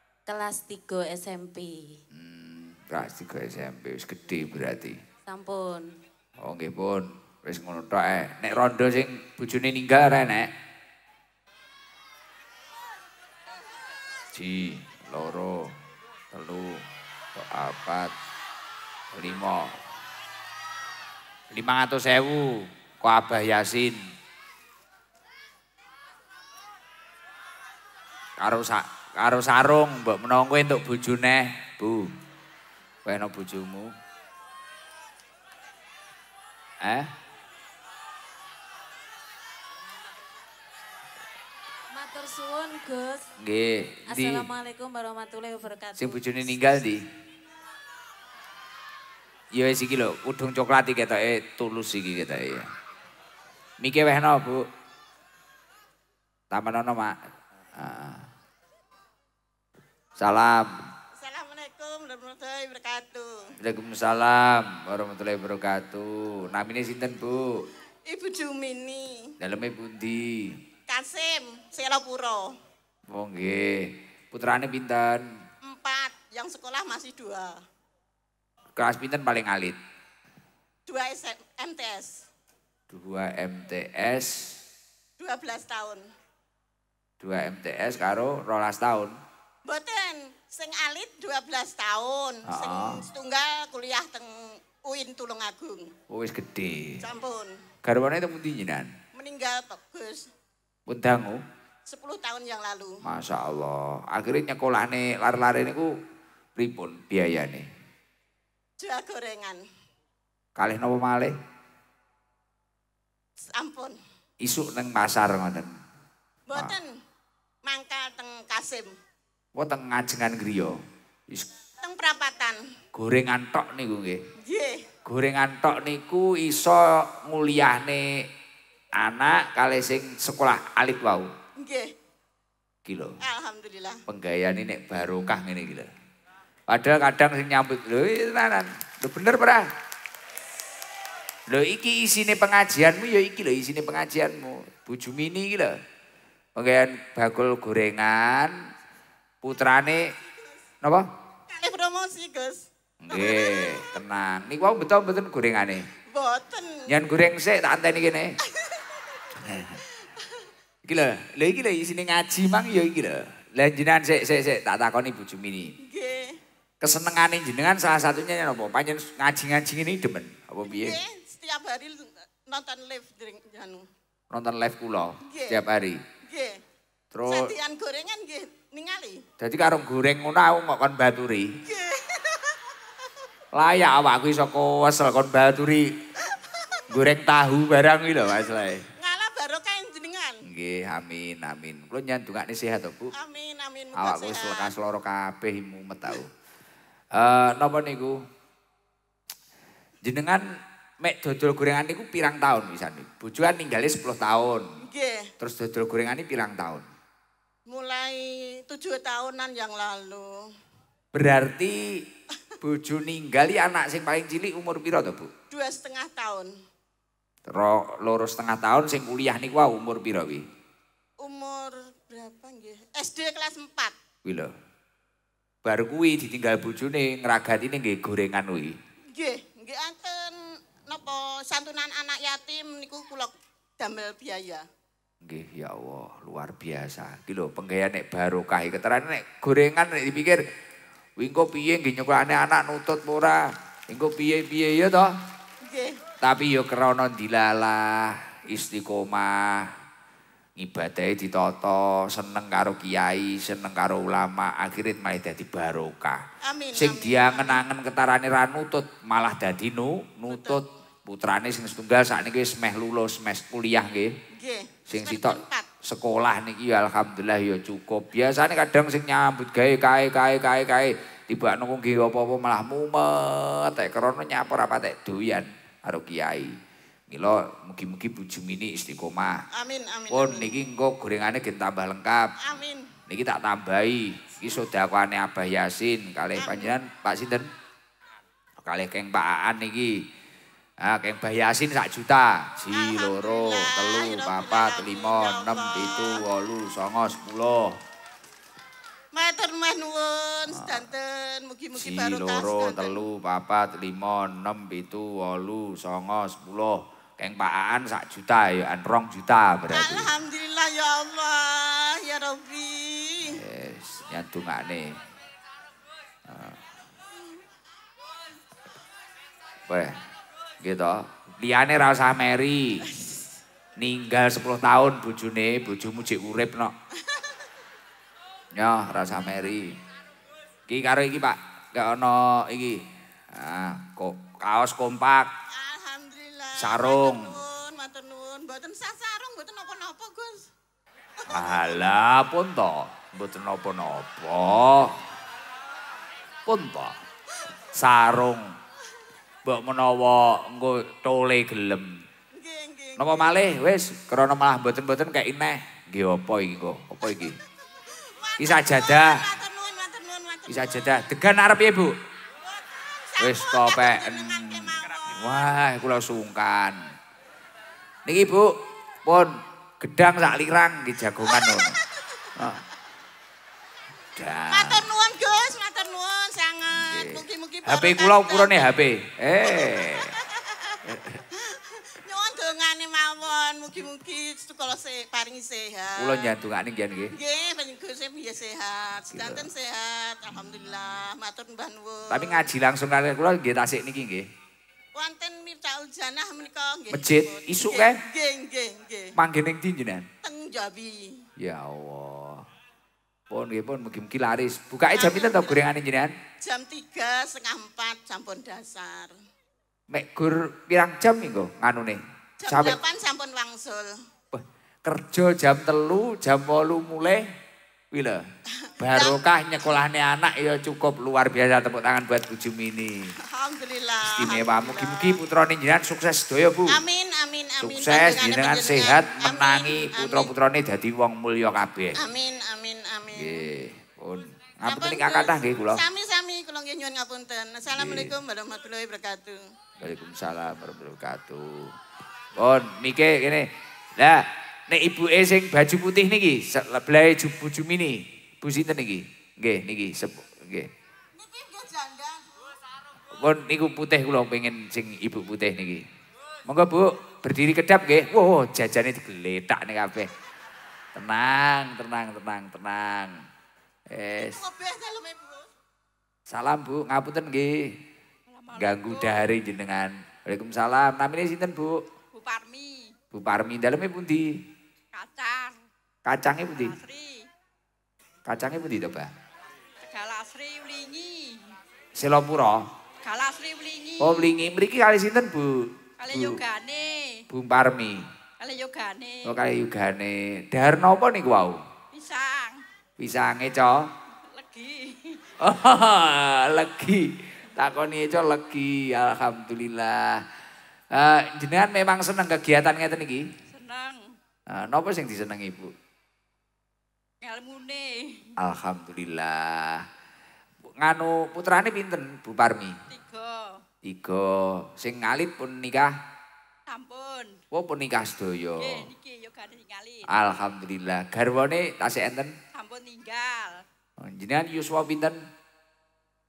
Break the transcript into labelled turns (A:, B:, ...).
A: Kelas 3 SMP.
B: hmm, kelas 3 SMP wis gede berarti.
A: Sampun.
B: Oh nggih pun, wis ngono tok eh. Nek rondo sing bojone ninggal ra nek. Ji, loro, telu, papat, lima. Lima atus sewu, kok Abah Yasin. Karo sa karo sarung, mbok menawa kowe entuk bojone, Bu. Kowe ana bojomu. Eh?
A: Matur suwun Gus.
B: Nggih, ndi?
A: Assalamualaikum warahmatullahi wabarakatuh.
B: Sing bojone ninggal di. Ya wis iki lho, udung coklat iki ketoke tulus iki ketoke. Miki wehno, Bu. Tamanono, Mak. Ah. Salam.
C: Warahmatullahi wabarakatuh.
B: Waalaikumsalam warahmatullahi wabarakatuh. Namine sinten, Bu?
C: Ibu Jumini,
B: Daleme pundi?
C: Kasim, Selopuro.
B: Oh nggih. Putrane pinten?
C: Empat, yang sekolah masih dua.
B: Kelas pinten paling alit?
C: Dua SM, MTS.
B: Dua MTS,
C: 12 tahun.
B: dua MTS karo rolas tahun.
C: Mboten, sing alit 12 tahun, sing
B: Ah.
C: setunggal kuliah teng UIN Tulungagung.
B: Oh, wis gede.
C: Sampun.
B: Garwane temu ndi jenengan?
C: Meninggal Pak Gus
B: Pun dangu.
C: 10 tahun yang lalu.
B: Masya Allah. Akhirnya nyekolahne lari-lari niku pripun biayane?
C: Jual gorengan.
B: Kalih napa malih?
C: Sampun.
B: Isuk neng pasar ngoten.
C: Mboten mangkal teng Kasim.
B: Apa teng ngajengan griya?
C: Teng perapatan.
B: gorengan tok niku nggih.
C: Nggih.
B: Gorengan tok niku iso nguliahne anak kalih sing sekolah alit wau.
C: Nggih.
B: Iki lho.
C: Alhamdulillah.
B: Penggayane nek barokah ngene iki lho. Padahal kadang sing nyambut lho iki tenanan. Lho bener ora? Lho iki isine pengajianmu ya iki lho isine pengajianmu. Bojo mini iki lho. Bakul gorengan putrane napa?
C: Kali promosi Gus.
B: Nggih, tenang. Niku wau betul mboten gorengane.
C: Mboten.
B: Nyan goreng sik tak anteni kene. iki lho, lho iki lho isine ngaji mang ya iki lho. Lah jenengan sik sik sik tak takoni bojo mini.
C: Nggih.
B: Kesenengane jenengan salah satunya napa? Panjen ngaji-ngaji ini demen apa piye?
C: Nggih, setiap hari nonton live drink anu.
B: Nonton live kula setiap hari.
C: Nggih.
B: Terus
C: Sadian gorengan nggih ningali.
B: dadi karo goreng ngono aku kok kon baturi. Layak awakku iso kowesel kon baturi. Goreng tahu barang iki lho masalahe.
C: Ngalah barokah jenengan.
B: Nggih, amin amin. Kula nyandungane sehat to, Bu.
C: Amin amin.
B: Awakku wis lekas loro kabeh mumet tau. Eh napa niku? Jenengan mek dodol gorengan niku pirang tahun wisane? Bojoan ninggalnya 10 tahun.
C: Nggih.
B: Terus dodol gorengan ini pirang tahun.
C: Mulai tujuh tahunan yang lalu.
B: Berarti bojo ninggali anak sing paling cilik umur piro to, Bu?
C: Dua setengah tahun.
B: Ro, loro setengah tahun sing kuliah niku wau umur piro wi?
C: Umur berapa nggih? SD kelas 4.
B: Kuwi lho. Bar kuwi ditinggal bojone ngragatine nggih gorengan kuwi.
C: Nggih, nggih anten napa santunan anak yatim niku kula damel biaya.
B: Nggih, ya Allah, luar biasa. Iki lho penggawean nek barokah iki keterane nek gorengan nek dipikir wingko piye nggih nyekolahane anak nutut ora? Wingko piye-piye ya toh?
C: Nggih.
B: Tapi yo krana dilalah, istiqomah, ibadahe ditata, seneng karo kiai, seneng karo ulama, akhirnya malah dadi barokah.
C: Amin.
B: Sing
C: amin.
B: diangen-angen ketarane ra nutut, malah dadi nu, nutut. Putrane sing setunggal sakniki wis meh lulus, meh kuliah nggih.
C: Nggih.
B: Sing sitok sekolah niki ya alhamdulillah ya cukup. Biasanya kadang sing nyambut gawe kae kae kae kae tiba nunggu nggih apa-apa malah mumet tek krana nyapor apa tek doyan karo kiai. Mila mugi-mugi bojo mini istiqomah.
C: Amin amin.
B: Pun niki engko gorengane gen tambah lengkap.
C: Amin.
B: Niki tak tambahi. Iki sedekahane Abah Yasin kalih panjenengan Pak sinten? Kalih Keng Pak Aan niki. Ah, Keng Mbah Yasin sak juta. Si loro, telu, papat, lima, enam, pitu, wolu, songo, sepuluh.
C: Matur meh nuwun sedanten mugi-mugi
B: Si
C: barokah
B: loro, telu, papat, lima, enam, pitu, wolu, songo, sepuluh. Keng Pak Aan sak juta ya, rong juta berarti.
C: Alhamdulillah ya Allah ya Rabbi.
B: Yes, nyadungane. Weh, gitu. Liane ra usah meri. Ninggal 10 tahun bojone, bojomu jek urip no. Ya, ra usah meri. Iki karo iki, Pak. Gak ono iki. Ah, kok kaos kompak.
C: Alhamdulillah.
B: Sarung.
C: Matur nuwun. Mboten sah sarung, mboten napa-napa, Gus.
B: Alah, pun to. Mboten napa-napa. Pun to. Sarung. Mbok menawa engko tole gelem. Napa malih wis krana malah mboten-mboten kaya ineh. Nggih apa iki kok? Apa iki? Iki sajadah. Iki sajadah. Degan arep piye, Bu? Wis topeken. Wah, kula sungkan. Niki Bu, pun gedang sak lirang di jagongan ngono. Dah.
C: Matur
B: HP kula ukurane HP. Eh.
C: Nyuwun dongane Mugi-mugi kula se paringi sehat.
B: Kula njantungane nggih nggih.
C: Nggih, panjenengan biya sehat. Sedanten sehat. Alhamdulillah. Matur nuwun nuwun.
B: Tapi ngaji langsung kali kula nggih tasik niki nggih.
C: wonten Mirzaul Janah menika nggih.
B: Masjid, isuk kae?
C: Nggih, nggih, nggih.
B: Manggen ning ndi jenengan?
C: Teng Jawi.
B: Ya Allah. Pun nggih pun mugi-mugi laris. Bukake jam pinten to gorengane jenengan?
C: Jam 3 setengah 4 sampun dasar.
B: Mek gur pirang jam minggu nganune?
C: Jam
B: Sampai
C: 8 sampun wangsul.
B: Wah, kerja jam telu, jam walu mulai. Wila, barokah nyekolahnya anak ya cukup luar biasa tepuk tangan buat Bu Jumini.
C: Alhamdulillah.
B: Istimewa, mugi-mugi putra jenengan sukses doya Bu.
C: Amin, amin, amin.
B: Sukses, jenengan sehat, menangi
C: amin.
B: putra-putrane dadi wong mulya kabeh.
C: Amin, amin, amin.
B: Nggih, pun. Ngapunten
C: Bu.
B: kathah nggih kula.
C: Sami-sami kula nggih nyuwun ngapunten. Assalamualaikum warahmatullahi wabarakatuh.
B: Waalaikumsalam warahmatullahi wabarakatuh. Pun mike kene. Lah, nek ibuke sing baju putih niki, sebelahe Bu Jumini. Bu sinten niki? Nggih, niki sepuh nggih.
C: Niki nggih janda.
B: Pun niku putih kula pengen sing ibu putih niki. Monggo Bu, berdiri kedap nggih. Wow, jajane digeletak nih kabeh. Tenang, tenang, tenang, tenang. Es. Salam Bu, ngapunten nggih. Ganggu dahare jenengan. Waalaikumsalam. Namine sinten Bu?
D: Bu Parmi,
B: Bu Parmi daleme pundi?
D: kacang,
B: Kacangnya pundi?
D: asri,
B: Kacangnya pundi to, Pak?
D: segala asri ulingi,
B: Selopuro.
D: segala asri ulingi,
B: Oh, mlingi mriki kali sinten, Bu?
D: kali
B: Bu,
D: yogane,
B: Bu Parmi.
D: Kali yogane,
B: Oh, kali yugane. Dahar napa niku wau?
D: pisang,
B: Pisange, Co.
D: legi,
B: Oh, legi. Takoni co legi. Alhamdulillah. Eh, jenengan memang seneng kegiatan ngeten iki?
D: seneng,
B: Uh, napa sing disenengi, Bu?
D: ngelmune,
B: Alhamdulillah. Nganu putrane pinten, Bu Parmi?
D: tiga,
B: Tiga. Sing ngalit pun nikah.
D: Sampun,
B: Oh pun nikah sedaya.
D: nggih niki tinggalin,
B: Alhamdulillah. Garwane tasih enten.
D: sampun tinggal,
B: Oh, Jenengan yuswa pinten?